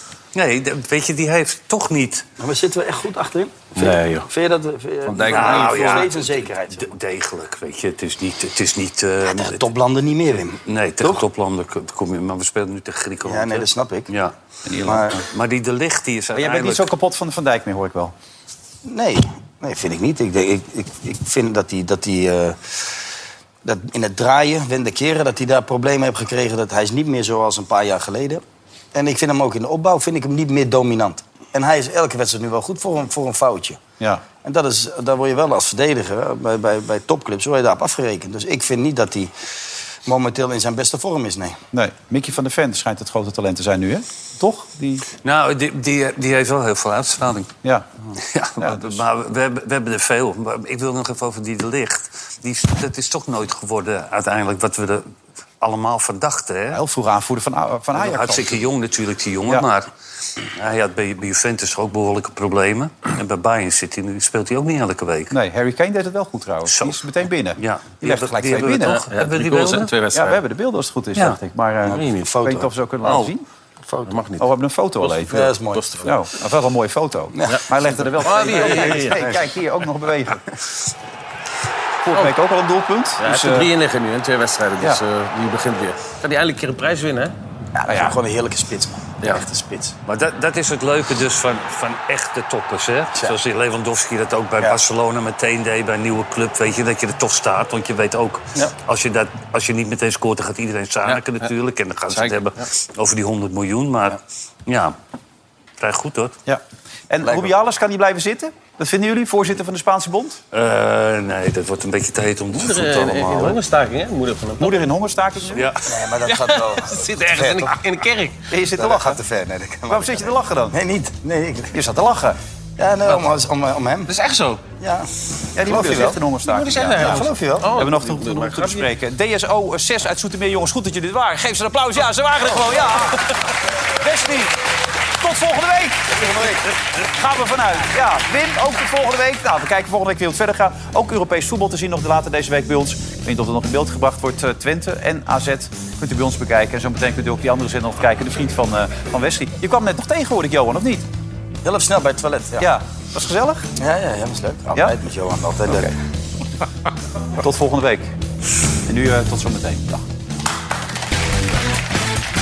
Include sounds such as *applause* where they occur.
Nee, dat- weet je, die heeft toch niet... Maar zitten we echt goed achterin? Nee, joh. Vind je dat... Vind je, Van Dijk en nou, Malen ja. voor- steeds een zekerheid. De- degelijk, weet je. Het is niet... Het is niet eh, De toplanden niet meer, Wim. Nee, tegen toplanden k- kom je... Maar we spelen nu tegen Griekenland. Ja, nee, hè? dat snap ik. Ja. Maar- Maar, die de licht die is Maar jij bent niet uiteindelijk... zo kapot van Van Dijk meer, hoor ik wel. Nee, nee vind ik niet. Ik, denk, ik, ik, ik vind dat hij dat die, eh, dat in het draaien, wenden keren, dat hij daar problemen heeft gekregen. Dat hij is niet meer zoals een paar jaar geleden. En ik vind hem ook in de opbouw vind ik hem niet meer dominant. En hij is elke wedstrijd nu wel goed voor een, voor een foutje. Ja. En dat is, daar word je wel als verdediger hè, bij, bij, bij topclubs word je daarop afgerekend. Dus ik vind niet dat hij momenteel in zijn beste vorm is, nee. Nee, Mickey van der Ven schijnt het grote talent te zijn nu, hè? Toch? Die... Nou, die, die, die heeft wel *laughs* heel veel uitstraling. Ja. dus- Ja, maar, maar we, hebben, we hebben er veel. Maar ik wil nog even over die de licht. Die, is- dat is toch nooit geworden eh, uiteindelijk wat we er allemaal van dachten. Hè? Heel vroeg aanvoerder van, A- van Ajax. Hartstikke jong natuurlijk, die jongen. Maar hij had bij, bij Juventus ook behoorlijke problemen. En bij Bayern zit hij nu, speelt hij ook niet elke week. Nee, Harry Kane deed het wel goed trouwens. Zo. Die is meteen binnen. Ja. Die legt er gelijk twee binnen. hebben we toch? Hebben we die beelden? Ja, we hebben de beelden als het goed is, Ja. dacht ik. Maar eh, ik weet niet of ze ook kunnen laten zien. Dat mag niet. Oh, we hebben een foto al even. Ja, dat is mooi. Nou, dat is wel een mooie foto. Maar hij legde er wel Ah, twee hier, binnen. hier, hier. Kijk, Kijk, hier ook nog bewegen. Vorige week ook al een doelpunt. Ja, hij dus, heeft er eh, drie in liggen nu in twee wedstrijden. Dus ja. eh, die begint weer. Kan hij eindelijk een keer een prijs winnen, hè? Ja, dat is ook gewoon een heerlijke spits, man. Ja. Echte spits. Maar dat, dat is het leuke dus van, van echte toppers. Hè? Zoals die Lewandowski dat ook bij Barcelona meteen deed, bij een nieuwe club. Weet je, dat je er toch staat. Want je weet ook, Ja. als, je dat, als je niet meteen scoort, dan gaat iedereen zaniken Ja. natuurlijk. En dan gaan ze het Zeker. hebben over die 100 miljoen. Maar ja, vrij goed hoor. Ja. En Rubiales, kan die blijven zitten? Dat vinden jullie, voorzitter van de Spaanse Bond? Eh, nee, dat wordt een beetje te heet om te Moeder voet in, in, in allemaal. hè? hongerstaking, hè? Moeder van een Moeder in hongerstaking? Ja. Nee, maar dat gaat wel. Zit ergens in de, in de kerk. Je zit te dat lachen. gaat te ver. Nee, dat kan Waarom zit je te lachen dan? Nee, niet. Nee, ik... Je zat te lachen. Ja, nee, om, om, om hem. Dat is echt zo. Ja, Ja, die moeder is echt een hongerstaking. Die moeder is echt een- geloof je wel. we hebben nog te, te, te bespreken. DSO 6 uit Zoetermeer, jongens. Goed dat jullie er waren. Geef ze een applaus. Ja, ze waren er gewoon. Ja. Wesley, tot volgende week. Gaan we vanuit. Ja, Wim, ook tot volgende week. Nou, we kijken volgende week weer hoe het verder gaat. Ook Europees voetbal te zien nog later deze week bij ons. Ik weet niet of dat nog in beeld gebracht wordt. eh, Twente en AZ kunt u bij ons bekijken. En zo meteen kunt u ook die andere zender nog kijken. De vriend van, eh, van Wesley. Je kwam net nog tegen, hoorde ik, Johan, of niet? Heel even snel bij het toilet. Ja, Ja, was gezellig? ja, ja, ja was leuk. Altijd met Johan, altijd leuk. Tot volgende week. En nu eh, tot zometeen. Dag.